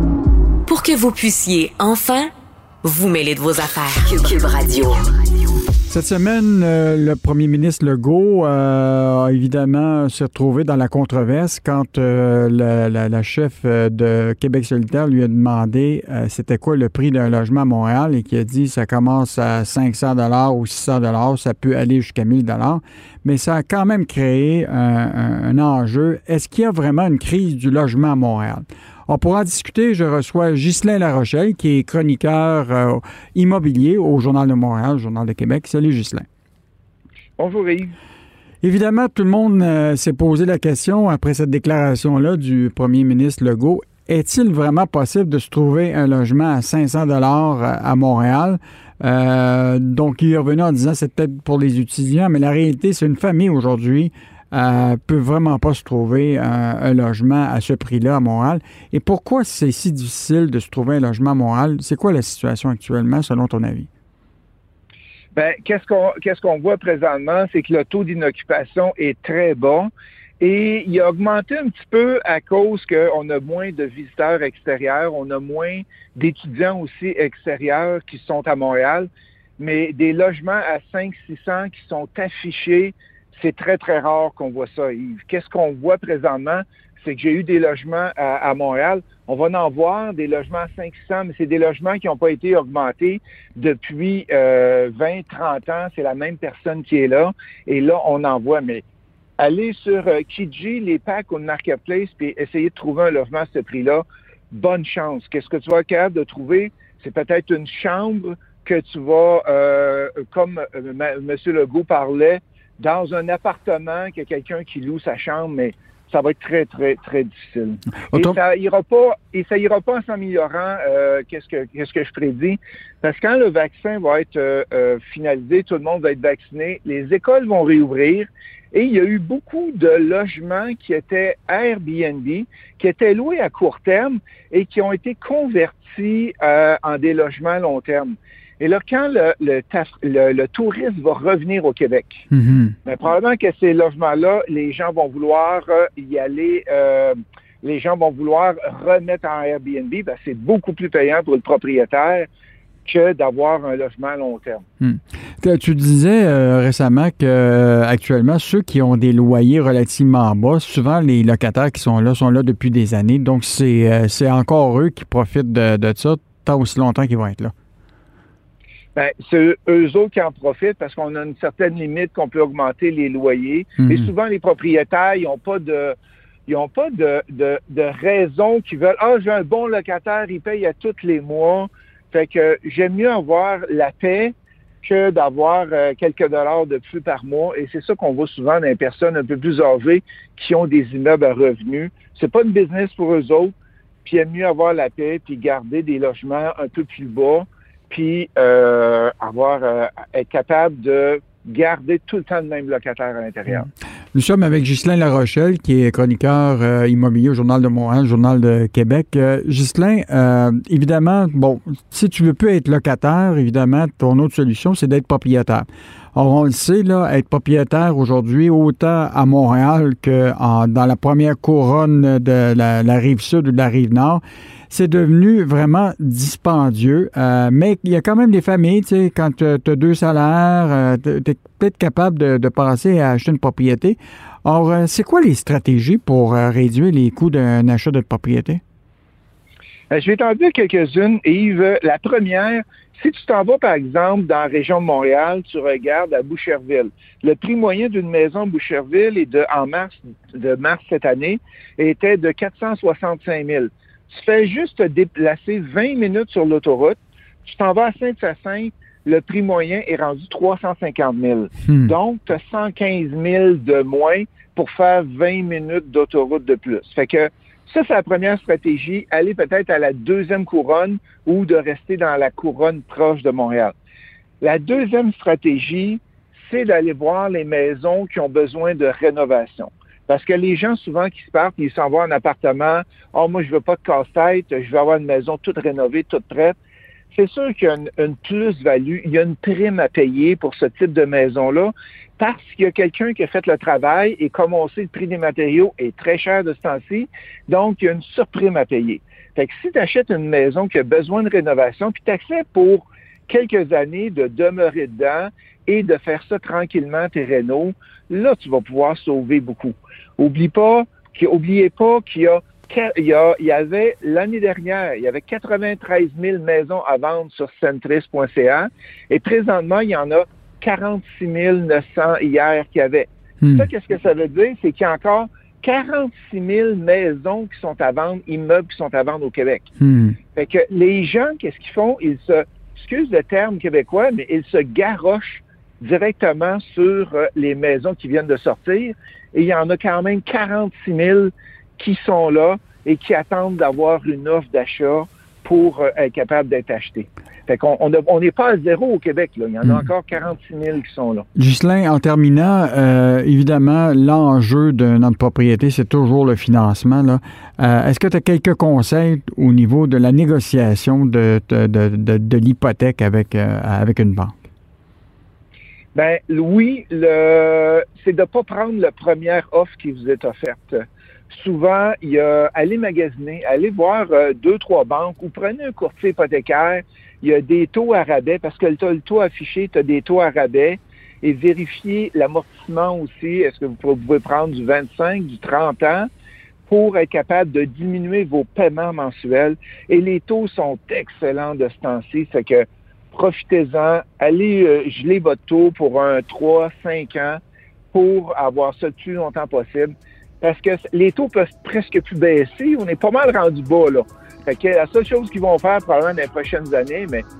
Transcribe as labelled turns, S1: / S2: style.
S1: Pour que vous puissiez enfin vous mêler de vos affaires. Cube, Radio.
S2: Cette semaine, euh, le premier ministre Legault euh, a évidemment se retrouvé dans la controverse quand euh, la, chef de Québec solitaire lui a demandé c'était quoi le prix d'un logement à Montréal et qui a dit ça commence à 500 dollars ou 600 dollars, ça peut aller jusqu'à 1000 dollars, mais ça a quand même créé un enjeu. Est-ce qu'il y a vraiment une crise du logement à Montréal? On pourra discuter. Je reçois Ghislain Larochelle, qui est chroniqueur euh, immobilier au Journal de Montréal, Journal de Québec. Salut, Ghislain.
S3: Bonjour, Yves.
S2: Évidemment, tout le monde euh, s'est posé la question après cette déclaration-là du premier ministre Legault. Est-il vraiment possible de se trouver un logement à 500 dollars euh, à Montréal? donc, il est revenu en disant c'est peut-être pour les étudiants, mais la réalité, c'est une famille aujourd'hui euh, peut vraiment pas se trouver un, logement à ce prix-là à Montréal. Et pourquoi c'est si difficile de se trouver un logement à Montréal? C'est quoi la situation actuellement, selon ton avis?
S3: Ben, qu'est-ce qu'on qu'est-ce qu'on voit présentement, c'est que le taux d'inoccupation est très bas et il a augmenté un petit peu à cause qu'on a moins de visiteurs extérieurs, on a moins d'étudiants aussi extérieurs qui sont à Montréal, mais des logements à 500-600 qui sont affichés c'est très, très rare qu'on voit ça, Yves. Qu'est-ce qu'on voit présentement? C'est que j'ai eu des logements à, Montréal. On va en voir des logements à 500, mais c'est des logements qui n'ont pas été augmentés depuis 20, euh, 30 ans. C'est la même personne qui est là. Et là, on en voit. Mais aller sur euh, les packs ou le Marketplace, puis essayer de trouver un logement à ce prix-là, bonne chance. Qu'est-ce que tu vas être capable de trouver? C'est peut-être une chambre que tu vas, euh, comme M. Legault parlait, dans un appartement qu'il y a quelqu'un qui loue sa chambre, mais ça va être très, très, très difficile. Et ça ira pas, et ça ira pas en s'améliorant, euh, qu'est-ce que, qu'est-ce que je prédis? Parce que quand le vaccin va être euh, euh, finalisé, tout le monde va être vacciné, les écoles vont réouvrir, et il y a eu beaucoup de logements qui étaient Airbnb, qui étaient loués à court terme et qui ont été convertis en des logements à long terme. Et là, quand le, le, tourisme va revenir au Québec, ben, probablement que ces logements-là, les gens vont vouloir euh, y aller, euh, les gens vont vouloir remettre en Airbnb, ben, c'est beaucoup plus payant pour le propriétaire que d'avoir un logement à long terme.
S2: Hmm. Tu disais euh, récemment que actuellement ceux qui ont des loyers relativement bas, souvent les locataires qui sont là sont là depuis des années, donc c'est encore eux qui profitent de, de ça tant aussi longtemps qu'ils vont être là.
S3: Ben, c'est eux autres qui en profitent parce qu'on a une certaine limite qu'on peut augmenter les loyers. Et mhm. souvent, les propriétaires, ils n'ont pas de ils n'ont pas de, de, de, raison qui veulent Ah, j'ai un bon locataire, il paye à tous les mois. Fait que j'aime mieux avoir la paix que d'avoir euh, quelques dollars de plus par mois. Et c'est ça qu'on voit souvent dans les personnes un peu plus âgées qui ont des immeubles à revenus. C'est pas une business pour eux autres. Puis il aime mieux avoir la paix puis garder des logements un peu plus bas puis euh, avoir euh, être capable de garder tout le temps le même locataire à l'intérieur.
S2: Nous sommes avec Ghislain Larochelle, qui est chroniqueur euh, immobilier au Journal de Montréal, Journal de Québec. Ghislain, évidemment, bon, si tu veux plus être locataire, évidemment, ton autre solution, c'est d'être propriétaire. Or, on le sait, là, être propriétaire aujourd'hui, autant à Montréal que dans la première couronne de la, la rive sud ou de la rive nord, c'est devenu vraiment dispendieux. Euh, mais il y a quand même des familles, tu sais, quand tu as deux salaires, euh, tu es peut-être capable de, de, passer à acheter une propriété. Or, euh, c'est quoi les stratégies pour réduire les coûts d'un achat de propriété?
S3: Je vais t'en dire quelques-unes, Yves. La première, si tu t'en vas, par exemple, dans la région de Montréal, tu regardes à Boucherville. Le prix moyen d'une maison Boucherville est de, en mars, de mars cette année était de 465 000 tu fais juste te déplacer 20 minutes sur l'autoroute, tu t'en vas à Saint-Hyacinthe, le prix moyen est rendu 350 000. Hmm. Donc, tu as 115 000 de moins pour faire 20 minutes d'autoroute de plus. Fait que ça, c'est la première stratégie, aller peut-être à la deuxième couronne ou de rester dans la couronne proche de Montréal. La deuxième stratégie, c'est d'aller voir les maisons qui ont besoin de rénovation. Parce que les gens, souvent, qui se partent, ils s'en vont en appartement. Oh, moi, je veux pas de casse-tête, je veux avoir une maison toute rénovée, toute prête. C'est sûr qu'il y a une, plus-value, il y a une prime à payer pour ce type de maison-là. parce qu'il y a quelqu'un qui a fait le travail et comme on sait, le prix des matériaux est très cher de ce temps-ci, donc il y a une surprime à payer. Fait que si tu achètes une maison qui a besoin de rénovation, puis tu acceptes pour quelques années de demeurer dedans et de faire ça tranquillement, tes rénaux, là, tu vas pouvoir sauver beaucoup. Oublie pas, oubliez pas qu'il y a il y, avait l'année dernière, il y avait 93 000 maisons à vendre sur centris.ca et présentement, il y en a 46 900 hier qu'il y avait. Hmm. Ça, qu'est-ce que ça veut dire? C'est qu'il y a encore 46 000 maisons qui sont à vendre, immeubles qui sont à vendre au Québec. Hmm. Fait que les gens, qu'est-ce qu'ils font? Ils se, excuse le terme québécois, mais ils se garochent directement sur euh, les maisons qui viennent de sortir. Et il y en a quand même 46 000 qui sont là et qui attendent d'avoir une offre d'achat pour euh, être capable d'être acheté. Fait qu'on on n'est pas à zéro au Québec. Là. Il y en a hmm. encore 46 000 qui sont là.
S2: Ghislain, en terminant, euh, évidemment, l'enjeu de notre propriété, c'est toujours le financement. Euh, est-ce que tu as quelques conseils au niveau de la négociation de, de, l'hypothèque avec, avec une banque?
S3: Ben oui, c'est de ne pas prendre la première offre qui vous est offerte souvent, il y a aller magasiner, aller voir euh, deux, trois banques ou prenez un courtier hypothécaire. Il y a des taux à rabais parce que tu as le taux affiché, tu as des taux à rabais et vérifier l'amortissement aussi. Est-ce que vous pouvez prendre du 25, du 30 ans pour être capable de diminuer vos paiements mensuels? Et les taux sont excellents de ce temps-ci. C'est que profitez-en, allez euh, geler votre taux pour un 3, 5 ans pour avoir ça le plus longtemps possible parce que les taux peuvent presque plus baisser. On est pas mal rendu bas, là. Fait que la seule chose qu'ils vont faire probablement dans les prochaines années, mais